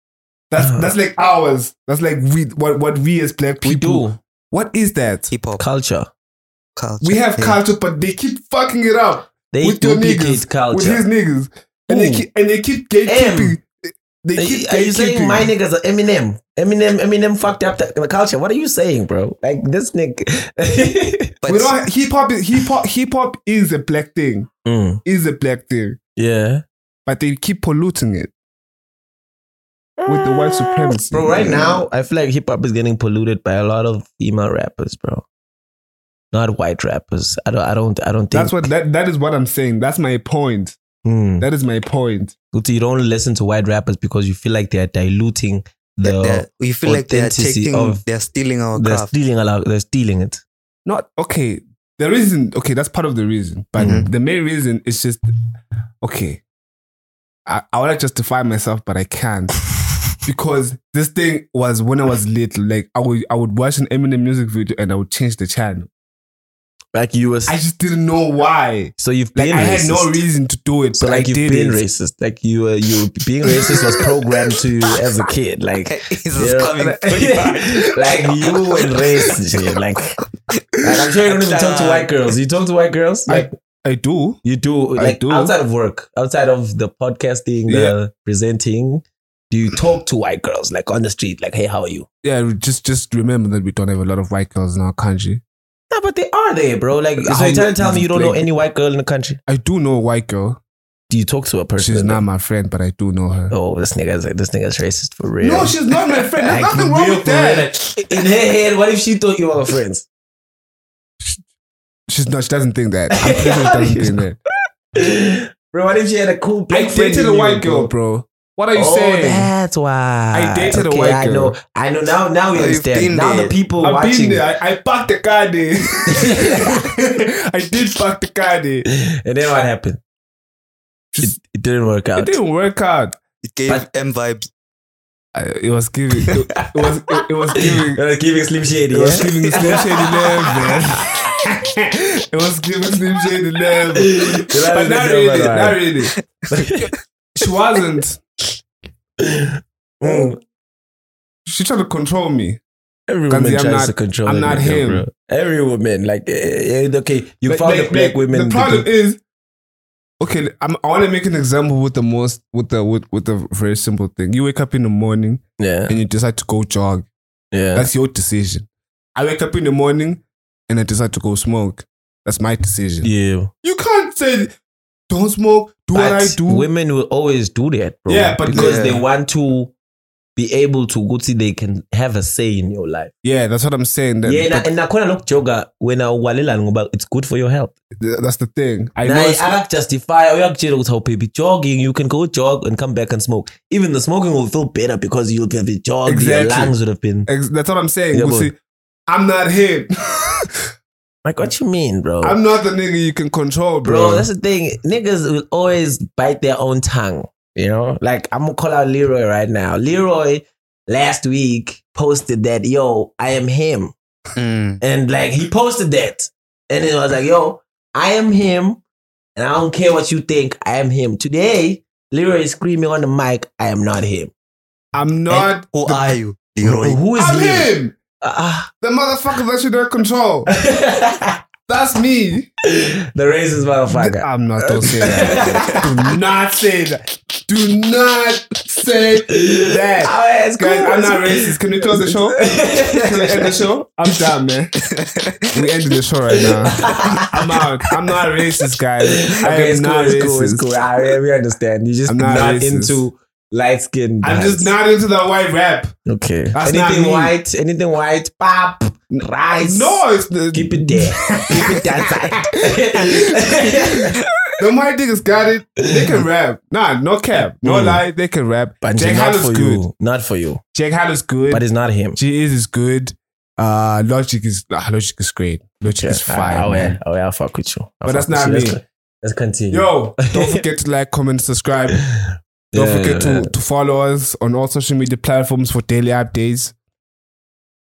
that's Uh. that's like ours that's like we what, what we as black We people do what is that Hip hop culture. culture. we have yeah. culture but they keep fucking it up They with your duplicate niggas, with culture. his niggas, and they Who? keep and they keep gatekeeping. They keep are you saying gatekeeping. my niggas are Eminem? Eminem, Eminem fucked up the, the culture. What are you saying, bro? Like this nigga. But We don't hip hop. is- Hip hop. Hip hop is a black thing. Mm, Is a black thing. yeah. But they keep polluting it with the white supremacy. Bro, right now, I feel like hip hop is getting polluted by a lot of female rappers, bro. Not white rappers. I don't I don't I don't think that's what that that is what I'm saying. That's my point. Hmm. That is my point. Kuti, you don't listen to white rappers because you feel like they are diluting the that they're- you feel like they're authenticity taking, of- they're stealing our they're craft. stealing allow, they're stealing it. Not okay. The reason, okay, that's part of the reason, but Mm-hmm. Mhm. the main reason is just okay. I, I want to justify myself, but I can't because this thing was when I was little. Like I would, I would watch an Eminem music video and I would change the channel. Like you was I just didn't know why. so you've Like been I racist. had no reason to do it, so but like I you've did been it. racist. Like you were you being racist was programmed to you as a kid. Like this you is know, coming pretty bad. like you and racist. yeah, Like, like I'm sure you don't even talk to white girls. You talk to white girls? Like I do. you do I like do. outside of work, outside of the podcasting, the presenting. Do you talk to white girls like on the street? Like, hey, how are you? Yeah, we just just remember that we don't have a lot of white girls in our country. No, but they are there, bro. Like, so How you're trying to tell many- me you don't know like- any white girl in the country? I do know a white girl. Do you talk to a person? She's not my friend, but I do know her. Oh, this nigga's like this nigga's racist for real. she's not my friend. Like, real for real. In her head, what if she thought you were friends? She's not. She doesn't think that. I'm pretty sure she doesn't think that. Bro, what if she had a Oh, cool black I friend dated you a knew, white girl, bro. What are you saying? that's why. I dated a white I girl. know. I know. Now, now we I've understand. been Now the there. people I've watching, been there. I, I parked the car there. I did park the car there. and then what happened? It, Just- it didn't work It out. didn't work out. It gave But- M vibes. I, it was giving. It, it was. It, it was giving. You're giving Slim Shady. It was Yeah? giving Slim Shady love, man. it was giving Slim Shady love. But not really. Not really. She wasn't. Mm. She tried to control me. Every Kanzi, woman I'm tries not- to control. I'm every not girl, him. bro. Every woman, like, eh, eh, okay, you Like- found like- a black like, woman. The that problem is, okay, I'm, I want to make an example with the most with the with, with the very simple thing. You wake up in the morning do- yeah, and you decide to go jog. yeah. That's your decision. I wake up in the morning and I decide to go smoke. That's my decision. Yeah, You can't say don't smoke. Do but what I do. women will always do that, bro. Yeah, but- because Yeah. they want to be able to go see they can have a say in your life. yeah, that's what I'm saying. That, yeah, and I- but and nakhona lokhu joga wena uwalela ngoba it's good for your health. th- that's the thing. I know. Naye it's- akakujustifya uyakutshela ukuthi hawu baby jogging you can go jog and come back and smoke even the smoking will feel better because you'll have been jogged Exactly. your lungs would have been ex- that's what I'm saying. Yeah, You but- see, I'm not him. like what you mean bro I'm not the nigga you can control, Oh. bro that's the thing niggas will always bite their own tongue you know like i'm gonna call out leroy right now leroy last week posted that yo i am him Mm. and like he posted that and it was like yo i am him and i don't care what you think i am him today leroy is screaming on the mic i am not him I'm not. Who the- are you, Leroy? who is I'm he him. Ah. The motherfucker that you don't control. That's me. the racist motherfucker I'm not. Don't say that. Do not say that. Do not say that. Oh, it's Guys, cool. I'm not racist. Can we close the show? Can we end the show? I'm done, man. We ended the show right now. I'm out. I'm not racist, guys. I Okay, am it's cool, not it's racist. cool, it's cool. I, we understand. You're just I'm not, not racist. into light skin. I'm just not into that white rap. Okay. That's not anything me. white, anything white, pop, rice. No, it's the, Keep it there. Keep it that side. the white niggas got it. They can rap. Nah, no cap. No Mm. lie, they can rap. but Jack not Haller's for good. you. Not for you. Jack Haller's good. But it's not him. GEs is good. Uh, Logic is ah, Logic is great. Logic is fire. Oh, man. yeah. Oh, yeah. I'll fuck with you. I'll But that's fuck with not you. me. Let's, let's continue. Yo, don't forget to like, comment, subscribe. Don't Yeah, forget yeah. to, to follow us on all social media platforms for daily updates.